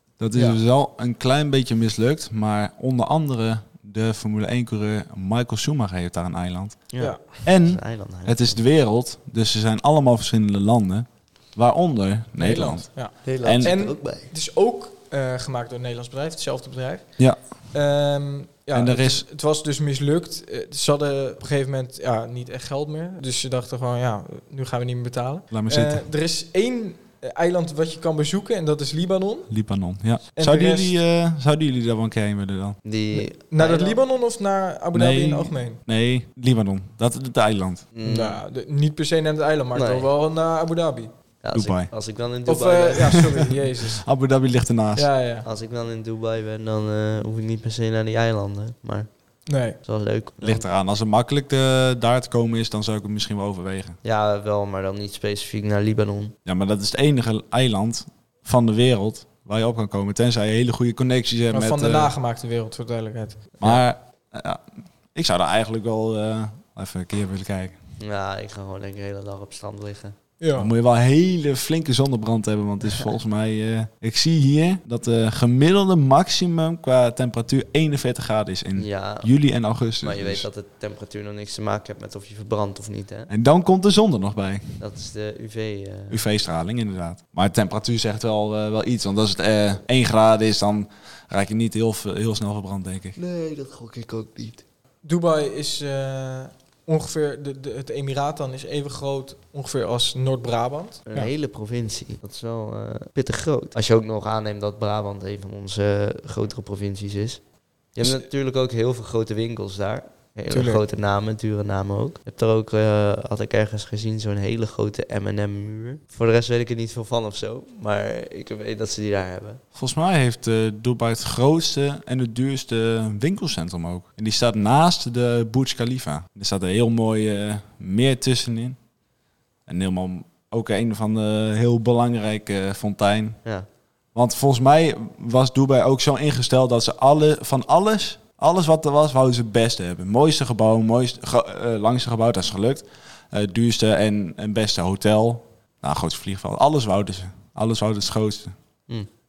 Dat is Ja. dus wel een klein beetje mislukt, maar onder andere de Formule 1-coureur Michael Schumacher heeft daar een eiland. ja. Ja, En een eiland. hè. het is de wereld, dus ze zijn allemaal verschillende landen, waaronder Nederland. Ja. Nederland zit er En- ook bij. Het is ook eh, gemaakt door een Nederlands bedrijf. Hetzelfde bedrijf. Ja. Ehm, ja, En er het, is- het was dus mislukt. Eh, Ze hadden op een gegeven moment ja, niet echt geld meer. Dus ze dachten gewoon, ja, nu gaan we niet meer betalen. Laat maar Eh, zitten. er is één eh, eiland wat je kan bezoeken en dat is Libanon. Libanon, ja. En Zouden, de rest- jullie, eh, zouden jullie daar wel een keer heen willen dan? Die... Naar dat Eiland. Libanon of naar Abu Dhabi Nee. in het algemeen? Nee, Libanon. Dat is het eiland. Mm, Nou, de- niet per se naar het eiland, maar Nee. toch wel naar Abu Dhabi. ja, als Dubai. Ik, als ik dan in Of, Dubai eh, ben, ja, sorry, jezus. Abu Dhabi ligt ernaast. Ja, ja. Als ik dan in Dubai ben, dan eh, hoef ik niet per se naar die eilanden. Maar Nee. het is wel leuk. Ligt eraan. Als het makkelijk eh, daar te komen is, dan zou ik het misschien wel overwegen. Ja, wel, maar dan niet specifiek naar Libanon. Ja, maar dat is het enige eiland van de wereld waar je op kan komen. Tenzij je hele goede connecties hebt Maar met... van de eh, nagemaakte wereld, voor duidelijkheid. Maar eh, ja, ik zou daar eigenlijk wel eh, even een keer willen kijken. Ja, ik ga gewoon denk ik de hele dag op strand liggen. Ja. Dan moet je wel hele flinke zonnebrand hebben. Want het is volgens mij... eh, ik zie hier dat de gemiddelde maximum qua temperatuur 41 graden is in Ja, juli en augustus. maar je Dus- weet dat de temperatuur nog niks te maken heeft met of je verbrandt of niet, hè? En dan komt de zon er nog bij. Dat is de UV. eh. UV-straling inderdaad. Maar de temperatuur zegt wel, eh, wel iets. Want als het eh 1 graden is, dan raak je niet heel, veel- heel snel verbrand, denk ik. Nee, dat gok ik ook niet. Dubai is eh, ongeveer, de, de, het Emiraat dan is even groot ongeveer als Noord-Brabant. Een Ja. hele provincie. Dat is wel eh, pittig groot. Als je ook nog aanneemt dat Brabant een van onze eh, grotere provincies is. Je hebt Dus- natuurlijk ook heel veel grote winkels daar. Hele Tuurlijk. grote namen, dure namen ook. Je hebt er ook, eh, had ik ergens gezien, zo'n hele grote M&M-muur. Voor de rest weet ik er niet veel van of zo. Maar ik weet dat ze die daar hebben. Volgens mij heeft eh Dubai het grootste en het duurste winkelcentrum ook. En die staat naast de Burj Khalifa. Er staat een heel mooi eh, meer tussenin. En helemaal ook een van de heel belangrijke eh, fontein. Ja. Want volgens mij was Dubai ook zo ingesteld dat ze alle, van alles, alles wat er was, wouden ze het beste hebben. Mooiste gebouw, mooiste, ge- eh, langste gebouw, dat is gelukt. Eh, duurste en, en beste hotel. Nou, grootste vliegveld. Alles wouden ze. Alles wouden ze het grootste. Hm.